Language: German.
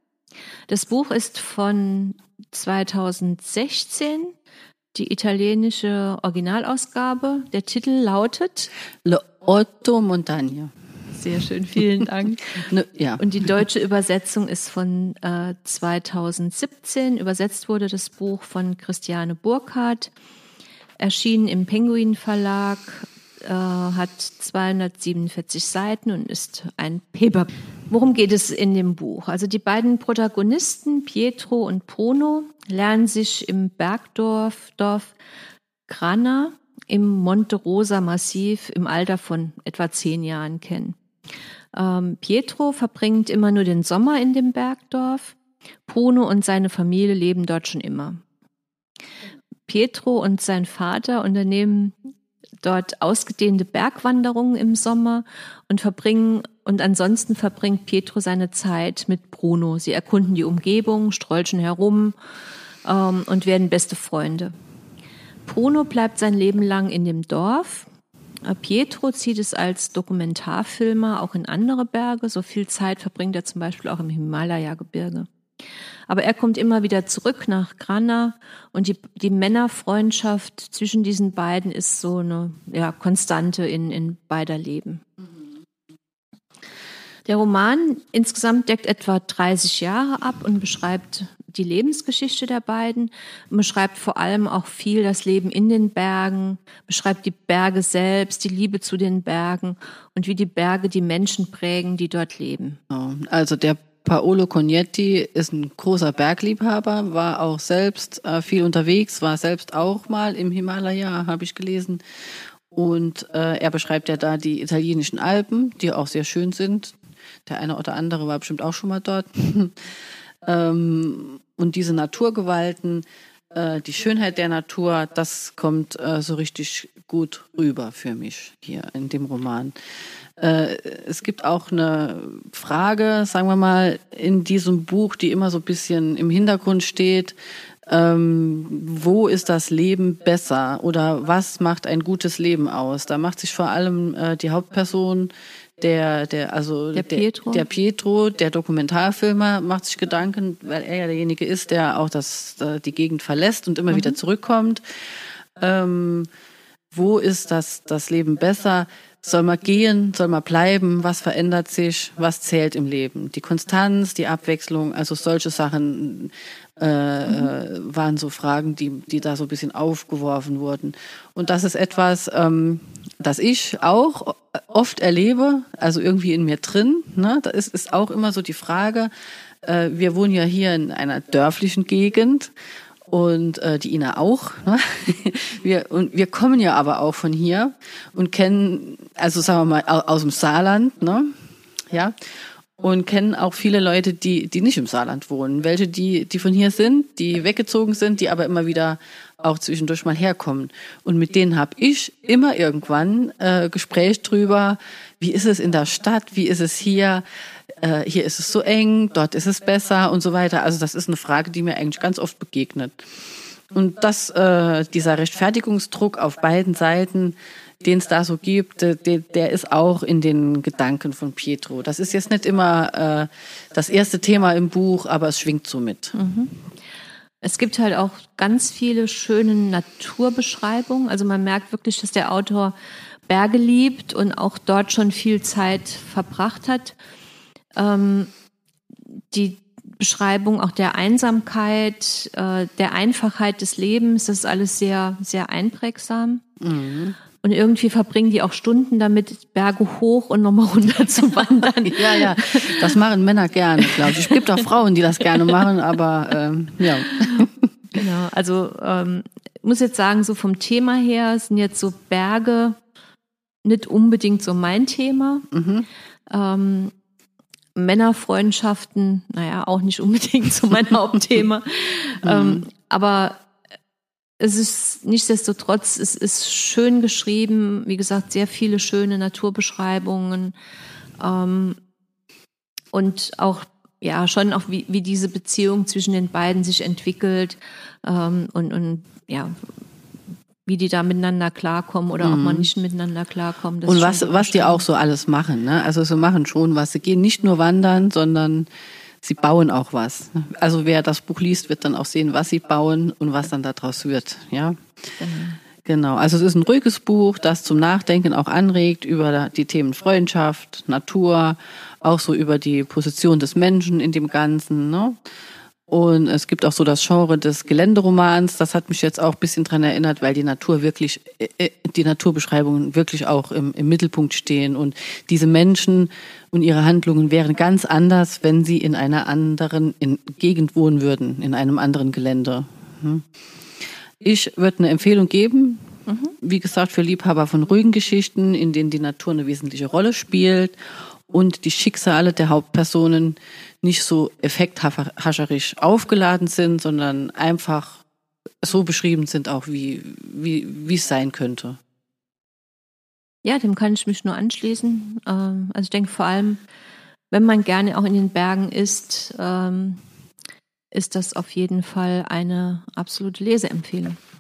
Das Buch ist von 2016, die italienische Originalausgabe. Der Titel lautet Le Otto Montagne. Sehr schön, vielen Dank. ne, ja. Und die deutsche Übersetzung ist von äh, 2017. Übersetzt wurde das Buch von Christiane Burkhardt, erschienen im Penguin Verlag, äh, hat 247 Seiten und ist ein Paper. Worum geht es in dem Buch? Also die beiden Protagonisten, Pietro und Bruno, lernen sich im Bergdorf Dorf Grana im Monte Rosa Massiv im Alter von etwa zehn Jahren kennen. Ähm, Pietro verbringt immer nur den Sommer in dem Bergdorf. Bruno und seine Familie leben dort schon immer. Pietro und sein Vater unternehmen dort ausgedehnte Bergwanderungen im Sommer und verbringen und ansonsten verbringt Pietro seine Zeit mit Bruno. Sie erkunden die Umgebung, strolchen herum ähm, und werden beste Freunde. Bruno bleibt sein Leben lang in dem Dorf äh, Pietro zieht es als Dokumentarfilmer auch in andere Berge. So viel Zeit verbringt er zum Beispiel auch im Himalaya-Gebirge. Aber er kommt immer wieder zurück nach Grana und die, die Männerfreundschaft zwischen diesen beiden ist so eine ja, Konstante in, in beider Leben. Der Roman insgesamt deckt etwa 30 Jahre ab und beschreibt die Lebensgeschichte der beiden, beschreibt vor allem auch viel das Leben in den Bergen, beschreibt die Berge selbst, die Liebe zu den Bergen und wie die Berge die Menschen prägen, die dort leben. Also der Paolo Cognetti ist ein großer Bergliebhaber, war auch selbst äh, viel unterwegs, war selbst auch mal im Himalaya, habe ich gelesen. Und äh, er beschreibt ja da die italienischen Alpen, die auch sehr schön sind. Der eine oder andere war bestimmt auch schon mal dort. Ähm, und diese Naturgewalten, äh, die Schönheit der Natur, das kommt äh, so richtig gut rüber für mich hier in dem Roman. Äh, es gibt auch eine Frage, sagen wir mal, in diesem Buch, die immer so ein bisschen im Hintergrund steht. Ähm, wo ist das Leben besser oder was macht ein gutes Leben aus? Da macht sich vor allem äh, die Hauptperson der, der, also der Pietro. Der, der Pietro, der Dokumentarfilmer, macht sich Gedanken, weil er ja derjenige ist, der auch das, äh, die Gegend verlässt und immer mhm. wieder zurückkommt. Ähm, wo ist das, das Leben besser? Soll man gehen? Soll man bleiben? Was verändert sich? Was zählt im Leben? Die Konstanz, die Abwechslung, also solche Sachen äh, mhm. waren so Fragen, die, die da so ein bisschen aufgeworfen wurden. Und das ist etwas, ähm, das ich auch oft erlebe, also irgendwie in mir drin. Ne? Da ist, ist auch immer so die Frage, äh, wir wohnen ja hier in einer dörflichen Gegend und äh, die Ina auch. Ne? Wir, und wir kommen ja aber auch von hier und kennen, also sagen wir mal, aus dem Saarland, ne? Ja. Und kennen auch viele Leute, die, die nicht im Saarland wohnen. Welche, die, die von hier sind, die weggezogen sind, die aber immer wieder auch zwischendurch mal herkommen. Und mit denen habe ich immer irgendwann äh, Gespräch drüber, wie ist es in der Stadt, wie ist es hier, äh, hier ist es so eng, dort ist es besser und so weiter. Also das ist eine Frage, die mir eigentlich ganz oft begegnet. Und das, äh, dieser Rechtfertigungsdruck auf beiden Seiten, den es da so gibt, der, der ist auch in den Gedanken von Pietro. Das ist jetzt nicht immer äh, das erste Thema im Buch, aber es schwingt so mit. Mhm. Es gibt halt auch ganz viele schöne Naturbeschreibungen. Also man merkt wirklich, dass der Autor Berge liebt und auch dort schon viel Zeit verbracht hat. Ähm, die Beschreibung auch der Einsamkeit, äh, der Einfachheit des Lebens, das ist alles sehr, sehr einprägsam. Mhm. Und irgendwie verbringen die auch Stunden damit, Berge hoch und nochmal runter zu wandern. ja, ja, das machen Männer gerne, glaube ich. Es gibt auch Frauen, die das gerne machen, aber ähm, ja. Genau, also ähm, ich muss jetzt sagen, so vom Thema her sind jetzt so Berge nicht unbedingt so mein Thema. Mhm. Ähm, Männerfreundschaften, naja, auch nicht unbedingt so mein Hauptthema. ähm, aber es ist nichtsdestotrotz, es ist schön geschrieben, wie gesagt, sehr viele schöne Naturbeschreibungen ähm, und auch ja schon auch wie, wie diese Beziehung zwischen den beiden sich entwickelt ähm, und, und ja wie die da miteinander klarkommen oder mhm. ob man nicht miteinander klarkommt. und was, was die auch so alles machen. Ne? Also sie machen schon was. Sie gehen nicht nur wandern, sondern sie bauen auch was. Also wer das Buch liest, wird dann auch sehen, was sie bauen und was dann daraus wird. Ja. Genau. Genau, also es ist ein ruhiges Buch, das zum Nachdenken auch anregt über die Themen Freundschaft, Natur, auch so über die Position des Menschen in dem Ganzen. Ne? Und es gibt auch so das Genre des Geländeromans. Das hat mich jetzt auch ein bisschen dran erinnert, weil die Natur wirklich, äh, äh, die Naturbeschreibungen wirklich auch im, im Mittelpunkt stehen. Und diese Menschen und ihre Handlungen wären ganz anders, wenn sie in einer anderen in Gegend wohnen würden, in einem anderen Gelände. Hm. Ich würde eine Empfehlung geben. Mhm. Wie gesagt, für Liebhaber von ruhigen Geschichten, in denen die Natur eine wesentliche Rolle spielt und die Schicksale der Hauptpersonen nicht so effekthascherisch aufgeladen sind, sondern einfach so beschrieben sind, auch wie, wie, wie es sein könnte. Ja, dem kann ich mich nur anschließen. Ähm, also ich denke vor allem, wenn man gerne auch in den Bergen ist, ähm, ist das auf jeden Fall eine absolute Leseempfehlung.